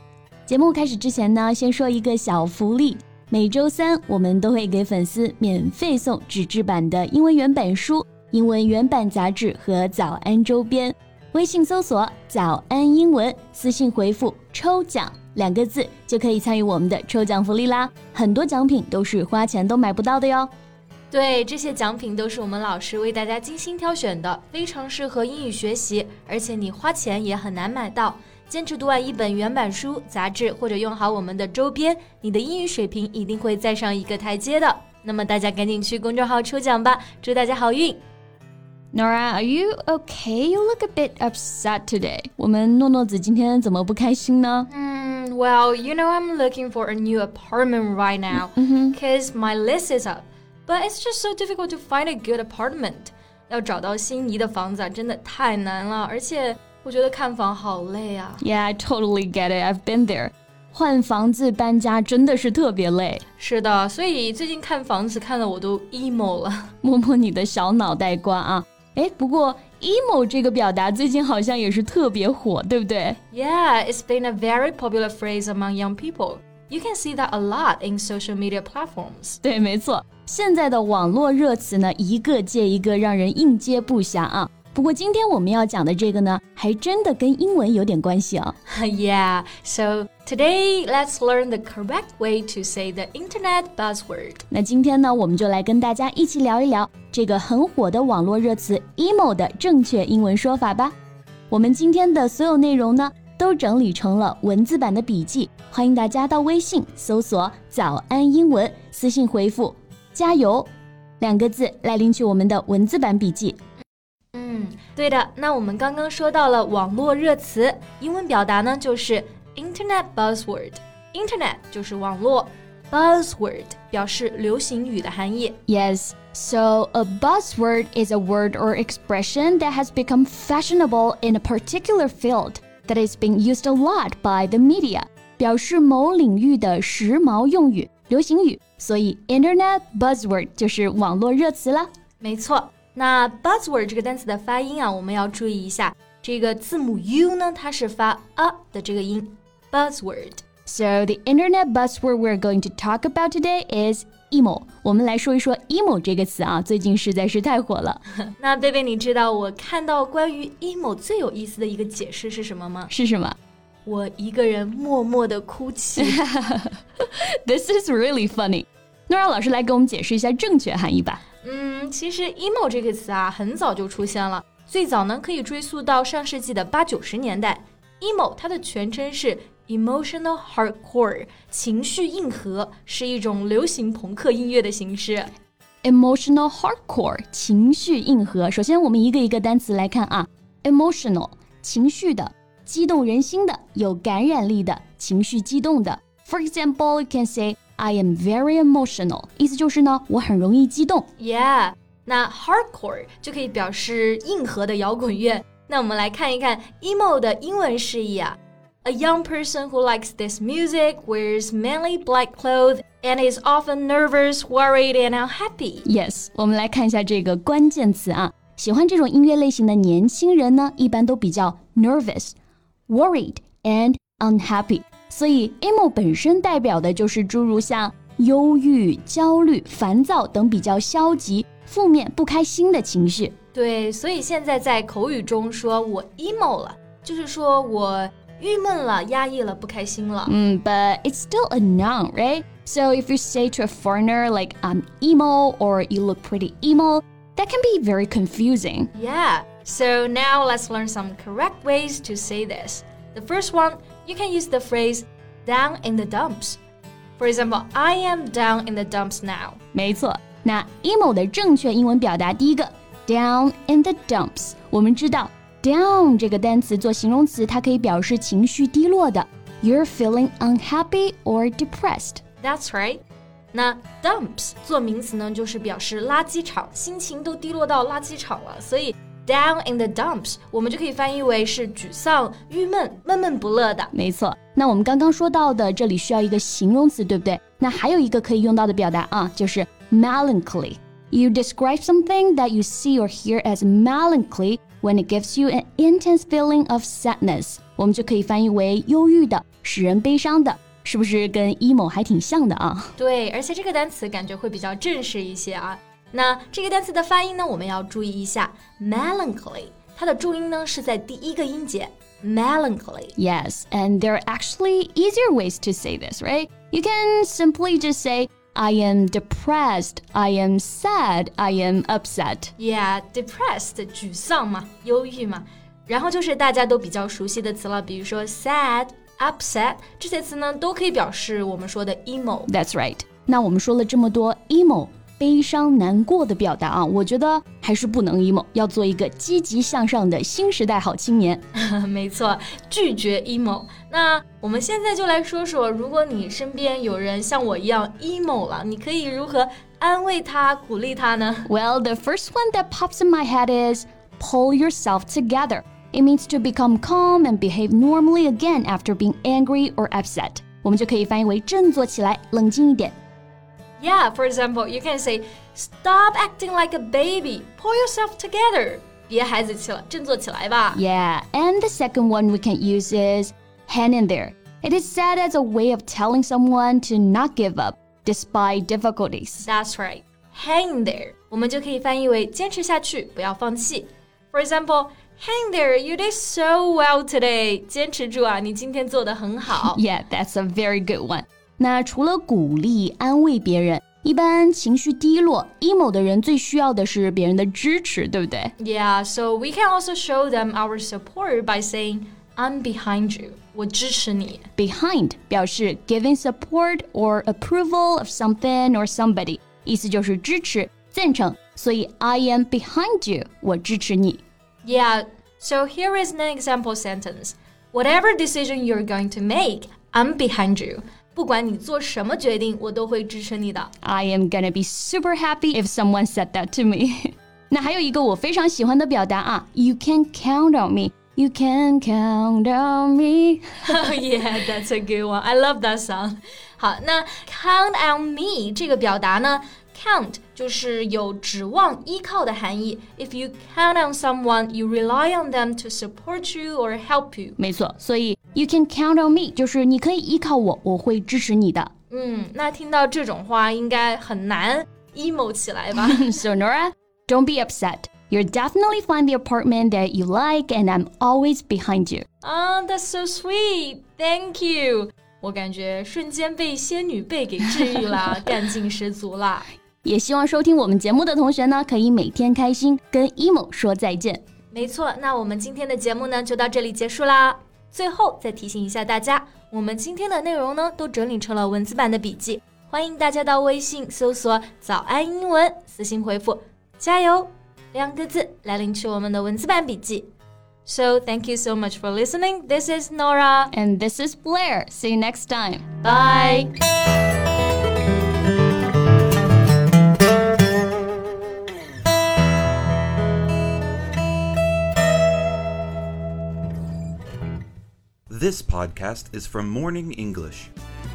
节目开始之前呢，先说一个小福利。每周三我们都会给粉丝免费送纸质版的英文原版书、英文原版杂志和早安周边。微信搜索“早安英文”，私信回复“抽奖”两个字，就可以参与我们的抽奖福利啦。很多奖品都是花钱都买不到的哟。对，这些奖品都是我们老师为大家精心挑选的，非常适合英语学习，而且你花钱也很难买到。坚持读完一本原版书、杂志，或者用好我们的周边，你的英语水平一定会再上一个台阶的。那么大家赶紧去公众号抽奖吧，祝大家好运！Nora, are you okay? You look a bit upset today. 我们诺诺子今天怎么不开心呢？嗯，Well, you know I'm looking for a new apartment right now, because my list is up. But it's just so difficult to find a good apartment. 要找到心仪的房子啊，真的太难了，而且我觉得看房好累啊。Yeah, I totally get it. I've been there. 换房子搬家真的是特别累。是的，所以最近看房子看的我都 emo 了。摸摸你的小脑袋瓜啊！哎，不过 emo 这个表达最近好像也是特别火，对不对？Yeah, it's been a very popular phrase among young people. You can see that a lot in social media platforms. 对，没错。现在的网络热词呢，一个接一个，让人应接不暇啊。不过今天我们要讲的这个呢，还真的跟英文有点关系啊。yeah, so today let's learn the correct way to say the internet buzzword. 那今天呢，我们就来跟大家一起聊一聊这个很火的网络热词 emo 的正确英文说法吧。我们今天的所有内容呢，都整理成了文字版的笔记，欢迎大家到微信搜索“早安英文”，私信回复。加油，两个字来领取我们的文字版笔记。嗯，对的。那我们刚刚说到了网络热词，英文表达呢就是 Internet buzzword。Internet 就是网络，buzzword 表示流行语的含义。Yes. So, a buzzword is a word or expression that has become fashionable in a particular field that is being used a lot by the media. 表示某领域的时髦用语、流行语。所以，Internet buzzword 就是网络热词了。没错，那 buzzword 这个单词的发音啊，我们要注意一下。这个字母 U 呢，它是发 a 的这个音，buzzword。So the Internet buzzword we're going to talk about today is emo。我们来说一说 emo 这个词啊，最近实在是太火了。那贝贝，你知道我看到关于 emo 最有意思的一个解释是什么吗？是什么？我一个人默默的哭泣。This is really funny. 那让老师来给我们解释一下正确含义吧。嗯，其实 emo 这个词啊，很早就出现了，最早呢可以追溯到上世纪的八九十年代。emo 它的全称是 emotional hardcore，情绪硬核，是一种流行朋克音乐的形式。emotional hardcore，情绪硬核。首先我们一个一个单词来看啊，emotional，情绪的，激动人心的、有感染力的、情绪激动的。For example, you can say I am very emotional，意思就是呢，我很容易激动。Yeah，那 hardcore 就可以表示硬核的摇滚乐。那我们来看一看 emo 的英文释义啊。A young person who likes this music wears mainly black clothes and is often nervous, worried, and unhappy. Yes，我们来看一下这个关键词啊。喜欢这种音乐类型的年轻人呢，一般都比较 nervous，worried and unhappy。所以 emo 本身代表的就是诸如像忧郁、焦虑、烦躁等比较消极、负面、不开心的情绪。对，所以现在在口语中说我 emo 了，就是说我郁闷了、压抑了、不开心了。嗯，But it's still a noun, right? So if you say to a foreigner like I'm emo or you look pretty emo, that can be very confusing. Yeah. So now let's learn some correct ways to say this. The first one, you can use the phrase down in the dumps. For example, I am down in the dumps now. 没错，那 emo 的正确英文表达第一个 down in the dumps。我们知道 down 这个单词做形容词，它可以表示情绪低落的。You're feeling unhappy or depressed. That's right. 那 dumps 做名词呢，就是表示垃圾场，心情都低落到垃圾场了，所以。down in the dumps，我们就可以翻译为是沮丧、郁闷、闷闷不乐的。没错，那我们刚刚说到的，这里需要一个形容词，对不对？那还有一个可以用到的表达啊，就是 melancholy。You describe something that you see or hear as melancholy when it gives you an intense feeling of sadness，我们就可以翻译为忧郁的、使人悲伤的。是不是跟 emo 还挺像的啊？对，而且这个单词感觉会比较正式一些啊。那这个单词的发音呢，我们要注意一下，melancholy，它的注音呢是在第一个音节，melancholy。Yes, and there are actually easier ways to say this, right? You can simply just say. I am depressed. I am sad. I am upset. Yeah, depressed 沮丧嘛，忧郁嘛。然后就是大家都比较熟悉的词了，比如说 sad、upset 这些词呢，都可以表示我们说的 emo。That's right. 那我们说了这么多 emo 悲伤难过的表达啊，我觉得还是不能 emo，要做一个积极向上的新时代好青年。没错，拒绝 emo。那我们现在就来说说，如果你身边有人像我一样 emo 了，你可以如何安慰他、鼓励他呢？Well, the first one that pops in my head is pull yourself together. It means to become calm and behave normally again after being angry or upset. 我们就可以翻译为振作起来，冷静一点。Yeah, for example, you can say, "Stop acting like a baby. Pull yourself together." yeah and the second one we can use is "hang in there." It is said as a way of telling someone to not give up despite difficulties. That's right. Hang there，我们就可以翻译为坚持下去，不要放弃。For example. Hang there, you did so well today. yeah that's a very good one. 那除了鼓励、安慰别人，一般情绪低落、emo 的人最需要的是别人的支持，对不对？Yeah, so we can also show them our support by saying, "I'm behind you." 我支持你。Behind 表示 giving support or approval of something or somebody，意思就是支持、赞成。所以 I am behind you. yeah So here is an example sentence. Whatever decision you're going to make, I'm behind you. I am gonna be super happy if someone said that to me 那还有一个我非常喜欢的表达啊，You can count on me. You can count on me. oh yeah, that's a good one. I love that song. count on me 这个表达呢，count 就是有指望、依靠的含义。If you count on someone, you rely on them to support you or help you. 没错，所以。you can count on me，就是你可以依靠我，我会支持你的。嗯，那听到这种话应该很难 emo 起来吧？So Nora, don't be upset. You'll definitely find the apartment that you like, and I'm always behind you. Ah, that's so sweet. Thank you. 我感觉瞬间被仙女贝给治愈了，干劲十足啦。也希望收听我们节目的同学呢，可以每天开心，跟最后再提醒一下大家，我们今天的内容呢都整理成了文字版的笔记，欢迎大家到微信搜索“早安英文”，私信回复“加油”两个字来领取我们的文字版笔记。So thank you so much for listening. This is Nora. And this is Blair. See you next time. Bye. This podcast is from Morning English.